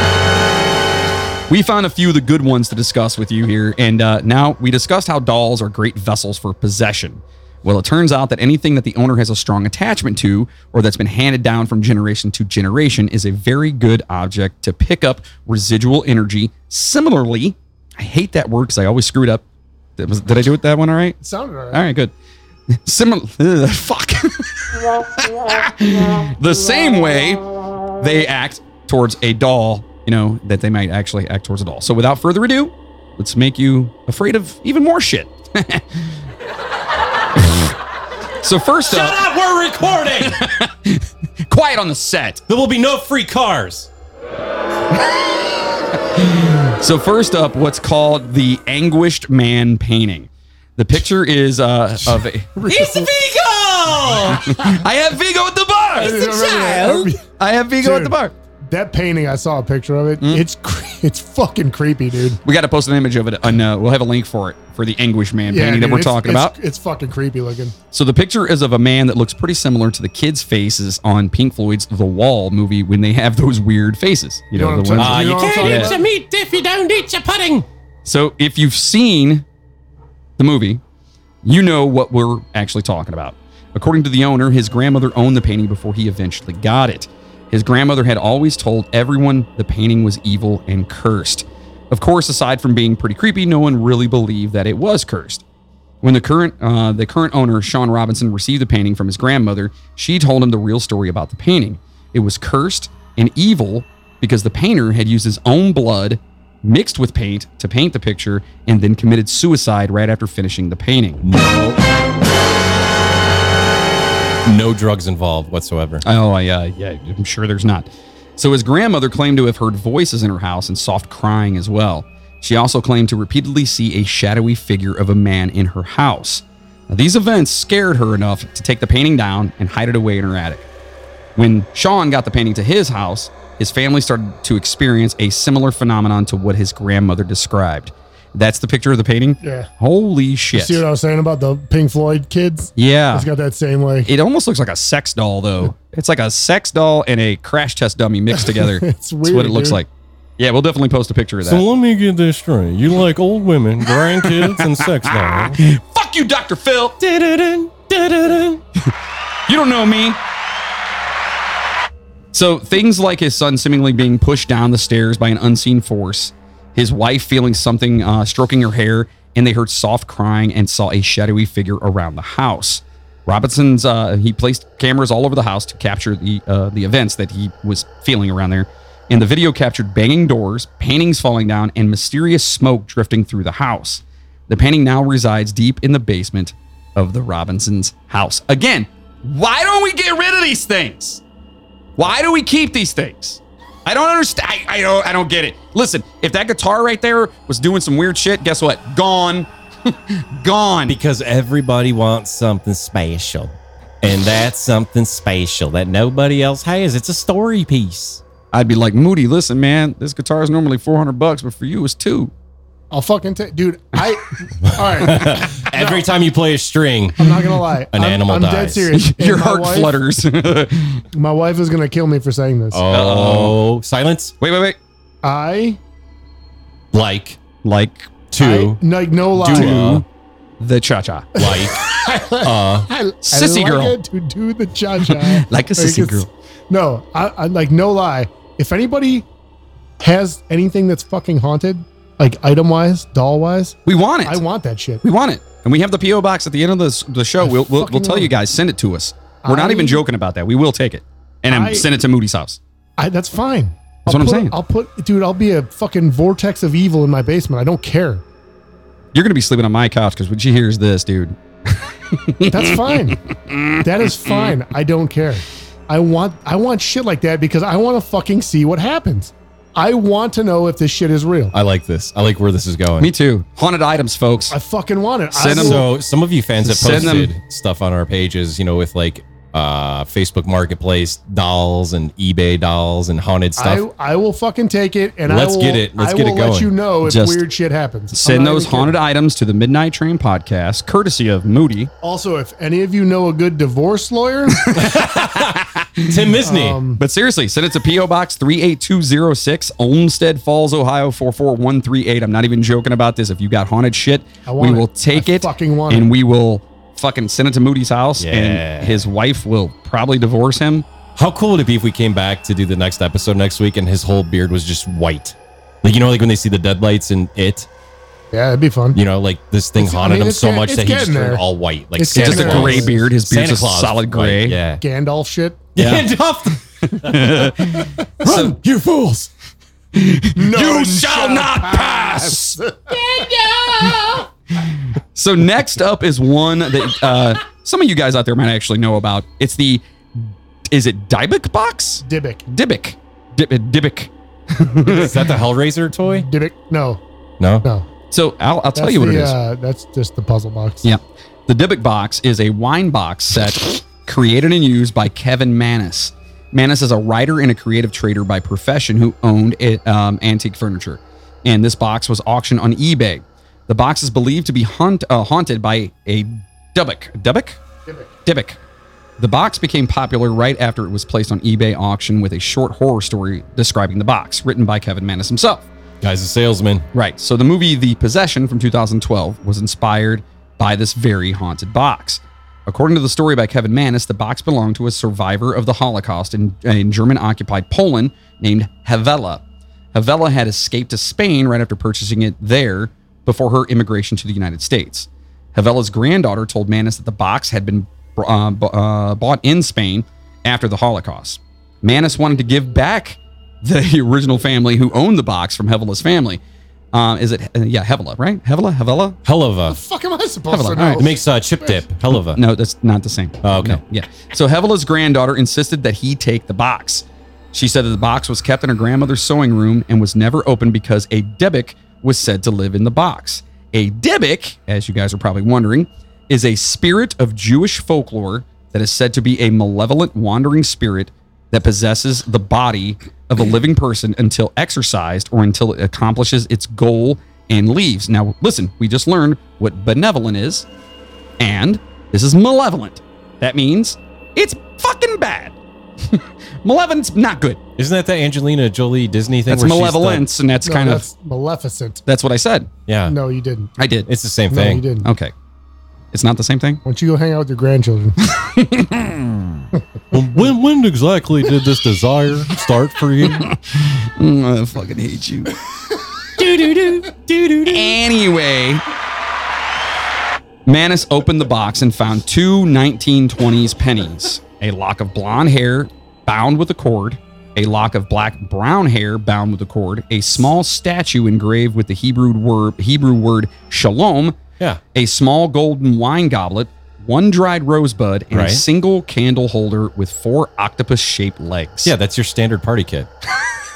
We found a few of the good ones to discuss with you here, and uh, now we discussed how dolls are great vessels for possession. Well, it turns out that anything that the owner has a strong attachment to, or that's been handed down from generation to generation, is a very good object to pick up residual energy. Similarly, I hate that word because I always screw it up. That was- Did I do it that one all right? It sounded all All right. right, good. Similar, fuck. the same way they act towards a doll, you know, that they might actually act towards a doll. So without further ado, let's make you afraid of even more shit. so first Shut up, up, we're recording. quiet on the set. There will be no free cars. So first up, what's called the anguished man painting. The picture is uh, of a. It's Vigo! I have Vigo at the bar. It's a child. I have Vigo at the bar. Mm. That painting, I saw a picture of it. It's cre- it's fucking creepy, dude. We got to post an image of it. On, uh, we'll have a link for it for the anguish man painting dude, that we're it's- talking it's- about. It's fucking creepy looking. So the picture is of a man that looks pretty similar to the kids' faces on Pink Floyd's The Wall movie when they have those weird faces. You, know, know the what I'm talking- you ones. know what I'm Can't Yeah. eat your meat if you don't eat your pudding. So if you've seen the movie, you know what we're actually talking about. According to the owner, his grandmother owned the painting before he eventually got it. His grandmother had always told everyone the painting was evil and cursed. Of course, aside from being pretty creepy, no one really believed that it was cursed. When the current uh, the current owner Sean Robinson received the painting from his grandmother, she told him the real story about the painting. It was cursed and evil because the painter had used his own blood mixed with paint to paint the picture and then committed suicide right after finishing the painting. No drugs involved whatsoever. Oh, yeah, yeah, I'm sure there's not. So his grandmother claimed to have heard voices in her house and soft crying as well. She also claimed to repeatedly see a shadowy figure of a man in her house. Now, these events scared her enough to take the painting down and hide it away in her attic. When Sean got the painting to his house, his family started to experience a similar phenomenon to what his grandmother described. That's the picture of the painting? Yeah. Holy You shit. see what I was saying about the Pink Floyd kids? Yeah. It's got that same like. It almost looks like a sex doll, though. It's like a sex doll and a crash test dummy mixed together. It's That's what weird, it looks dude. like. Yeah, we'll definitely post a picture of that. So let me get this straight. You like old women, grandkids, and sex dolls. Fuck you, Dr. Phil. You don't know me. So things like his son seemingly being pushed down the stairs by an unseen force, his wife feeling something uh, stroking her hair, and they heard soft crying and saw a shadowy figure around the house. Robinson's uh, he placed cameras all over the house to capture the uh, the events that he was feeling around there, and the video captured banging doors, paintings falling down, and mysterious smoke drifting through the house. The painting now resides deep in the basement of the Robinson's house. Again, why don't we get rid of these things? Why do we keep these things? I don't understand. I, I don't. I don't get it. Listen, if that guitar right there was doing some weird shit, guess what? Gone, gone. Because everybody wants something special. And that's something special that nobody else has. It's a story piece. I'd be like, Moody, listen, man, this guitar is normally 400 bucks, but for you, it's two. I'll fucking take, dude. I, all right. Every time you play a string, I'm not gonna lie. I'm, An animal I'm dies. dead serious. And Your my heart wife- flutters. My wife is gonna kill me for saying this. oh, silence. Wait, wait, wait. I Like, like, two, I- like no lie. do the cha cha. Like, uh, I, I sissy like girl. it to do the cha cha Like a sissy girl. No, I, I like no lie. If anybody has anything that's fucking haunted, like item wise, doll wise, we want it. I want that shit. We want it. And we have the P.O. box at the end of the, the show. We'll, we'll, we'll fucking tell love you it. guys, send it to us. We're not I- even joking about that. We will take it and then I- send it to Moody's house. I, that's fine. That's I'll what I'm put- saying. I'll put, dude. I'll be a fucking vortex of evil in my basement. I don't care. You're going to be sleeping on my couch because when she hears this, dude, That's fine. that is fine. I don't care. I want I want shit like that because I want to fucking see what happens. I want to know if this shit is real. I like this. I like where this is going. me too. Haunted items, folks. I fucking want it. Send I them- will- So some of you fans have Send them- posted stuff on our pages, you know, with like uh Facebook Marketplace dolls and eBay dolls and haunted stuff. I, I will fucking take it and Let's I will, get it. Let's I get it will going. let you know if Just weird shit happens. I'm Send not those even kidding. haunted items to the Midnight Train podcast, courtesy of Moody. Also, if any of you know a good divorce lawyer, Tim Misney. Um, But seriously, send it to P.O. Box 38206, Olmsted Falls, Ohio 44138. I'm not even joking about this. If you got haunted shit, I we want will it. take I it fucking want and it. we will fucking send it to Moody's house Yeah. and his wife will probably divorce him. How cool would it be if we came back to do the next episode next week and his whole beard was just white? Like you know, like when they see the deadlights in it, yeah, it'd be fun. you know, like this thing It's- I haunted mean, him it's so get- much it's that he just getting turned there. all white. Like It's Santa just a Claus. gray beard. His beard's Santa just Claus solid white, gray. Yeah. Gandalf shit. Yeah. Run, you fools! No You one shall not pass! Daniel! So next up is one that uh, some of you guys out there might actually know about. It's the is it Dybbuk box? Dybbuk. Dybbuk. Dib- Dybbuk. Is that the Hellraiser toy? Dybbuk. No, No. no. So I'll, I'll tell That's you what the, it is. Uh, that's just the puzzle box. Yeah. The Dybbuk box is a wine box set created and used by Kevin Manis. Manis is a writer and a creative trader by profession who owned it, um, antique furniture. And this box was auctioned on eBay. The box is believed to be haunt, uh, haunted by a Dybbuk. Dybbuk? Dybbuk. The box became popular right after it was placed on eBay auction with a short horror story describing the box, written by Kevin Manis himself. Guy's a salesman. Right. So the movie The Possession from 2012 was inspired by this very haunted box. According to the story by Kevin Manis, the box belonged to a survivor of the Holocaust in, in German occupied Poland named Havela. Havela had escaped to Spain right after purchasing it there before her immigration to the United States. Havela's granddaughter told Manis that the box had been uh, bu- uh, bought in Spain after the Holocaust. Manis wanted to give back the original family who owned the box from Hevela's family. Um, is it, uh, yeah, Hevela, right? Hevela, Hevela? Hell of a. fuck am I supposed Have a to look. know? All right, uh, It makes uh, chip dip. Hell of a. No, that's not the same. Oh, okay. No, yeah. So Hevela's granddaughter insisted that he take the box. She said that the box was kept in her grandmother's sewing room and was never opened because a Dybbuk was said to live in the box. A Dybbuk, as you guys are probably wondering, is a spirit of Jewish folklore that is said to be a malevolent wandering spirit that possesses the body of a living person until exorcised or until it accomplishes its goal and leaves. Now, listen, we just learned what benevolent is and this is malevolent. That means it's fucking bad. Malevolent's not good. Isn't that the Angelina Jolie Disney thing? That's where she's the- malevolence, and that's No, kind that's of Maleficent. that's what I said. yeah. No, you didn't. I did. It's the same No, you thing. didn't. okay. It's not the same thing. Why don't you go hang out with your grandchildren? when, when exactly did this desire start for you? Mm, I fucking hate you. Do do do do do do. anyway, Manus opened the box and found two 1920s pennies, a lock of blonde hair bound with a cord, a lock of black brown hair bound with a cord, a small statue engraved with the Hebrew word Hebrew word shalom, Yeah. a small golden wine goblet, one dried rosebud, and Right. a single candle holder with four octopus-shaped legs. Yeah, that's your standard party kit.